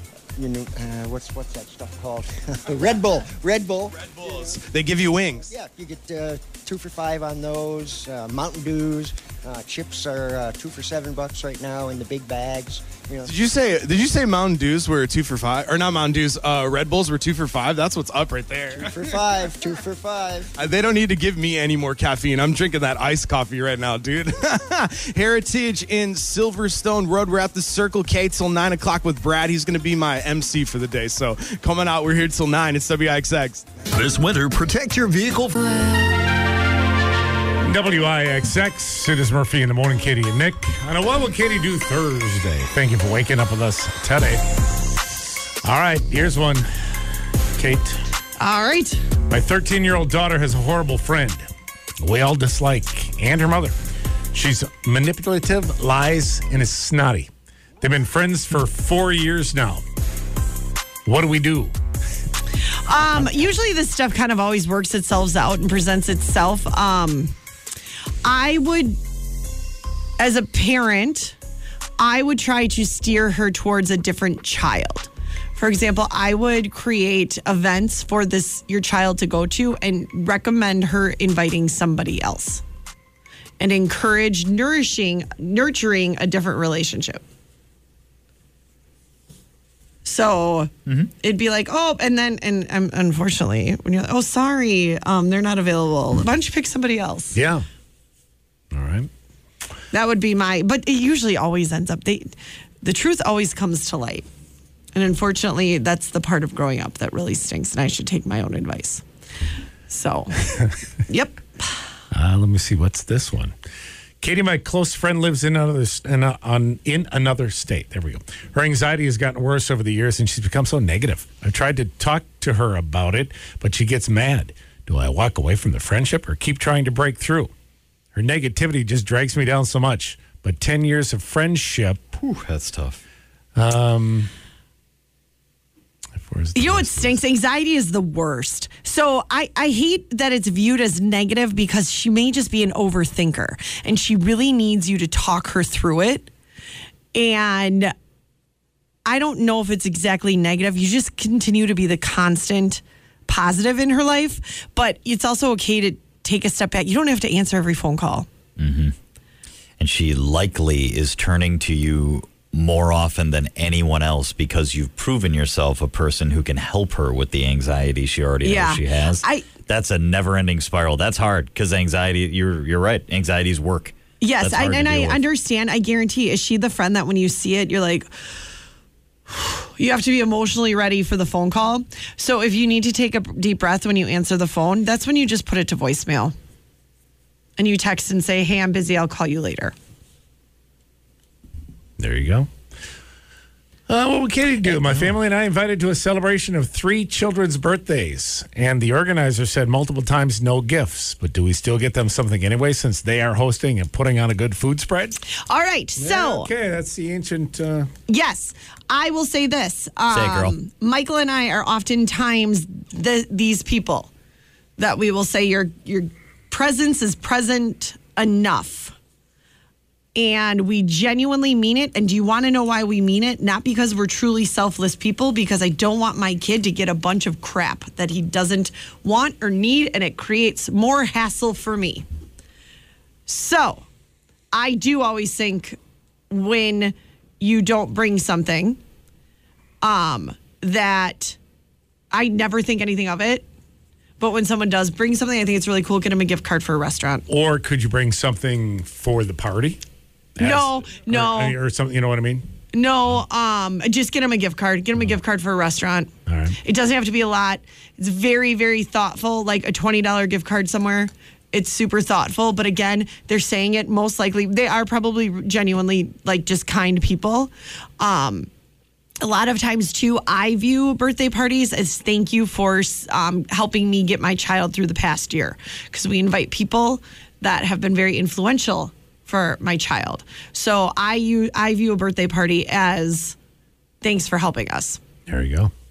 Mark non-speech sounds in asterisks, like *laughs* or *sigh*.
you know, uh, what's what's that stuff called? *laughs* Red Bull. Red Bull. They give you wings. Yeah, you get uh, two for five on those. Uh, Mountain Dews, uh, chips are uh, two for seven bucks right now in the big bags. You know, Did you say did you say Mountain Dews were two for five? Or not Mountain Dews, uh, Red Bulls were two for five? That's what's up right two *laughs* there. for five, two for five. Uh, They don't need to give me any more caffeine. I'm drinking that iced coffee right now, dude. *laughs* Heritage in Silverstone Road. We're at the Circle K till 9 o'clock with Brad. He's going to be my MC for the day. So coming out, we're here till 9. It's WIXX. This winter, protect your vehicle. WIXX, it is Murphy in the morning, Katie and Nick. I know what will Katie do Thursday? Thank you for waking up with us today. All right, here's one. Kate, All right. my 13 year old daughter has a horrible friend we all dislike, and her mother. She's manipulative, lies, and is snotty. They've been friends for four years now. What do we do? Um, usually this stuff kind of always works itself out and presents itself. Um, I would, as a parent, I would try to steer her towards a different child. For example, I would create events for this your child to go to and recommend her inviting somebody else and encourage nourishing nurturing a different relationship. So it'd be like, oh, and then, and um, unfortunately, when you're like, oh, sorry, um, they're not available. Why don't you pick somebody else? Yeah. All right. That would be my. But it usually always ends up. They, the truth always comes to light, and unfortunately, that's the part of growing up that really stinks. And I should take my own advice. So, *laughs* yep. Uh, let me see. What's this one? Katie, my close friend, lives in another in, a, on, in another state. There we go. Her anxiety has gotten worse over the years, and she's become so negative. I've tried to talk to her about it, but she gets mad. Do I walk away from the friendship or keep trying to break through? Her negativity just drags me down so much. But ten years of friendship But that's tough. Um, Where's the- You know what stinks? Anxiety is the worst. So I, I hate that it's viewed as negative because she may just be an overthinker and she really needs you to talk her through it. And I don't know if it's exactly negative. You just continue to be the constant positive in her life, but it's also okay to take a step back. You don't have to answer every phone call. and she likely is turning to you more often than anyone else because you've proven yourself a person who can help her with the anxiety she already Yeah. knows she has. I- That's a never-ending spiral. That's hard because anxiety. You're you're right. Anxiety's work. Yes, That's I, hard to and I deal with. understand. I guarantee. Is she the friend that when you see it, you're like, *sighs* you have to be emotionally ready for the phone call? So if you need to take a deep breath when you answer the phone, that's when you just put it to voicemail. And you text and say, hey, I'm busy. I'll call you later. There you go. Uh, what would Katie do? My family and I invited to a celebration of three children's birthdays, and the organizer said multiple times no gifts. But do we still get them something anyway since they are hosting and putting on a good food spread? All right. so, okay, that's the ancient. Uh, yes, I will say this. um, Say it, girl. Michael and I are oftentimes the, these people that we will say your your presence is present enough. And we genuinely mean it. And do you want to know why we mean it? Not because we're truly selfless people, because I don't want my kid to get a bunch of crap that he doesn't want or need, and it creates more hassle for me. So I do always think when you don't bring something, um, that I never think anything of it. But when someone does bring something, I think it's really cool. Get them a gift card for a restaurant. or could you bring something for the party? No, As- no. or, or something. You know what I mean? No, um, just get them a gift card. Get them a gift card for a restaurant. All right. It doesn't have to be a lot. It's very, very thoughtful, like a $20 gift card somewhere. It's super thoughtful. But again, they're saying it most likely. They are probably genuinely like just kind people. Um, a lot of times, too, I view birthday parties as thank you for um, helping me get my child through the past year because we invite people that have been very influential for my child. So I, u- I view a birthday party as thanks for helping us. There you go.